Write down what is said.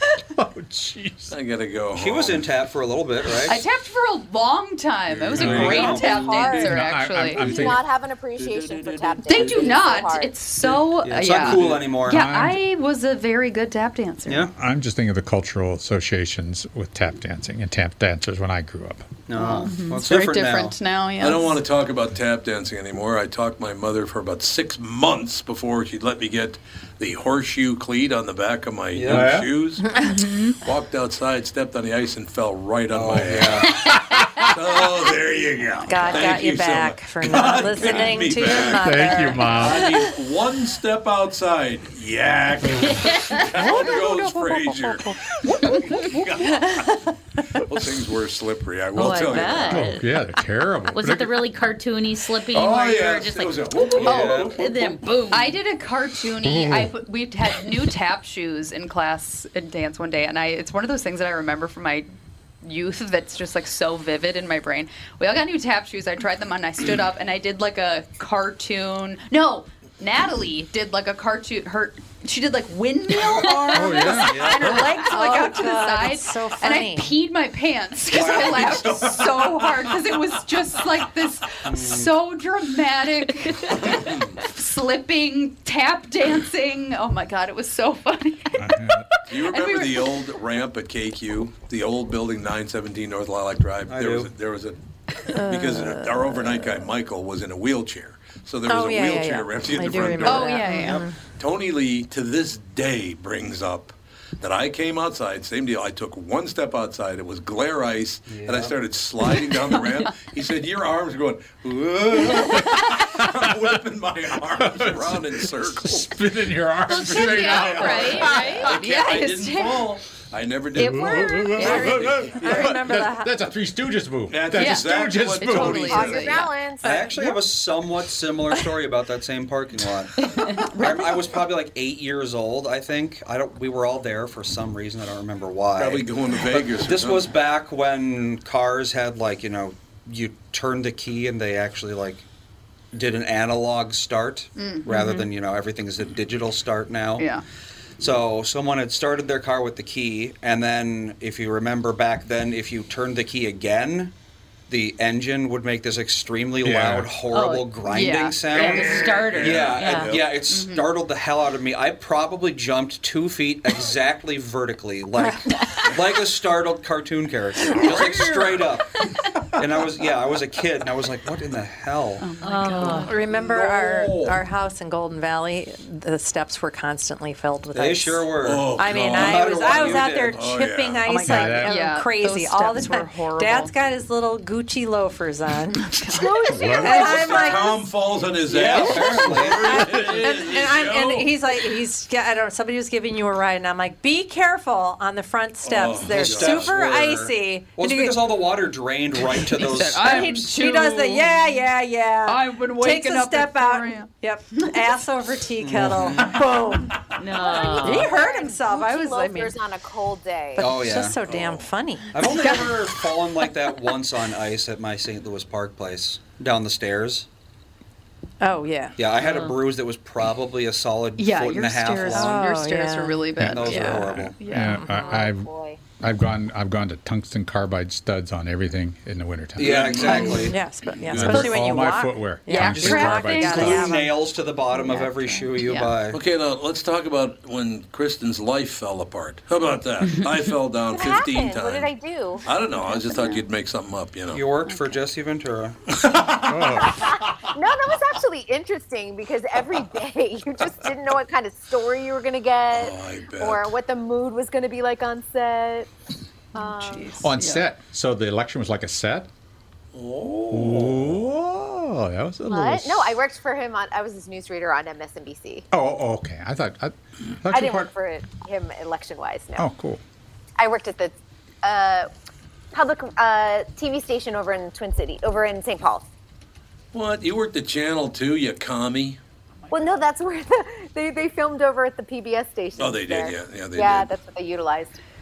Oh, jeez. I gotta go. She was home. in tap for a little bit, right? I tapped for a long time. I was a There you great go. tap Hard. dancer, No, I- I'm- actually. I'm You do thinking- not have an appreciation for tap they dancing. do It's so not. hard. it's so Yeah, yeah. it's not cool anymore. Yeah, I was a very good tap dancer. Yeah. I'm just thinking of the cultural associations with tap dancing and tap dancers when I grew up. No. Well, it's Mm-hmm. Very different, different now. now. yeah. I don't want to talk about tap dancing anymore. I talked my mother for about six months before she'd let me get the horseshoe cleat on the back of my new Yeah. shoes. Walked outside, stepped on the ice, and fell right on my head. Yeah. Oh, there you go. God Thank got you, so back much. for not got listening me to your back. mother. Thank you, Mom. I mean, one step outside, yak. Down goes Frazier. Those things were slippery. I will I tell you. that. bet. Oh, yeah, they're terrible. Was it the really cartoony slipping Oh where yeah, you're just it like, was a- and then boom? I did a cartoony. I put, we had new tap shoes in class and dance one day, and I it's one of those things that I remember from my youth that's just like so vivid in my brain. We all got new tap shoes. I tried them on. I stood up and I did like a cartoon. No, Natalie did like a cartoon. Her she did like windmill arms Oh, yeah. and her legs were, like Oh, out to God, the side. that's so funny. And I peed my pants because I laughed so hard because it was just like this so dramatic slipping, tap dancing. Oh my god, it was so funny. Do you we remember were- the old ramp at KQ, the old building 917 North Lilac Drive? I there do. was a, there was a because our overnight guy Michael was in a wheelchair, so there was Oh, a yeah, yeah, wheelchair yeah. ramp at I the do front remember door. Oh yeah, yeah. Tony Lee to this day brings up that I came outside, same deal. I took one step outside, it was glare ice, and I started sliding down the ramp. He said, Your arms are going, "Whoa." I'm whipping my arms around in circles. Spit in your arms Check straight it out. out, right? Right? Yeah, I it's- didn't fall. I never did. It worked. I remember That- that. That's a Three Stooges move. That's That's a exactly Stooges what move. It totally on is. your Yeah. balance. I actually have a somewhat similar story about that same parking lot. I, I was probably like eight years old, I think. I don't. We were all there for some reason. I don't remember why. Probably going to Vegas. or This was something. back when cars had like you know you turned the key and they actually like did an analog start rather than you know everything is a digital start Mm, now. mm-hmm. Yeah. So someone had started their car with the key, and then if you remember back then, if you turned the key again, the engine would make this extremely Yeah. loud, horrible Oh, grinding yeah. sound. The starter. Yeah, Mm-hmm. yeah, yeah it startled the hell out of me. I probably jumped two feet exactly vertically, like like a startled cartoon character, just like straight up. and I was yeah, I was a kid, and I was like, what in the hell? Remember No. our our house in Golden Valley? The steps were constantly filled with they ice. sure were. Oh, I mean, God. No I matter was what I was you out did. there Oh, yeah. chipping Oh, ice my like God. um, Yeah, crazy those all the steps were time. horrible. Dad's got his little Gucci loafers on. Well, And it's I'm the like- "Uh," Tom falls on his Yeah, ass. apparently. There it is, and, I'm, yo. and he's like, he's, yeah, I don't know, somebody was giving you a ride, and I'm like, be careful on the front steps. Oh, They're the steps super were- icy. And Well, it's he- because all the water drained right to those. said, "I'm steps. too- he does the, yeah, yeah, yeah. I've been Takes waking a up step at out. 4 a.m. Yep. Ass over tea kettle. Boom. No. He hurt himself. I was, I mean, Loafers on a cold day. but Oh, it's yeah. just so damn funny. I've only ever fallen like that once on ice at my St. Louis Park place down the stairs. Oh, yeah. Yeah, I had a bruise that was probably a solid Yeah, foot and your a half stairs, long. Oh, your stairs yeah. are really bad. Those Yeah. are horrible. Yeah, I, I've boy. I've gone I've gone to tungsten carbide studs on everything in the wintertime. Yeah, exactly. Yes, but yeah, And especially when all you my walk. footwear. Yeah, tungsten track carbide days. studs. Yeah. Glue nails to the bottom of every shoe you Yeah. buy. Okay, now let's talk about when Kristen's life fell apart. How about that? I fell down What 15 happened? times. What did I do? I don't know. I just thought you'd make something up, you know. You worked for Jesse Ventura. No, that was actually interesting because every day you just didn't know what kind of story you were going to get Oh, I bet. or what the mood was going to be like on set. on set. So the election was like a set. Oh, that was a What? little. No, I worked for him on, I was his newsreader on MSNBC. Oh, oh, okay. I thought I, thought I you didn't part- work for him election wise, no. Oh, cool. I worked at the uh, public uh, TV station over in Twin City, over in St. Paul. What? You worked the channel too, you commie? Well, no, that's where the, they, they filmed over at the PBS station. Oh, they did, yeah, yeah, they yeah, did. that's what they utilized.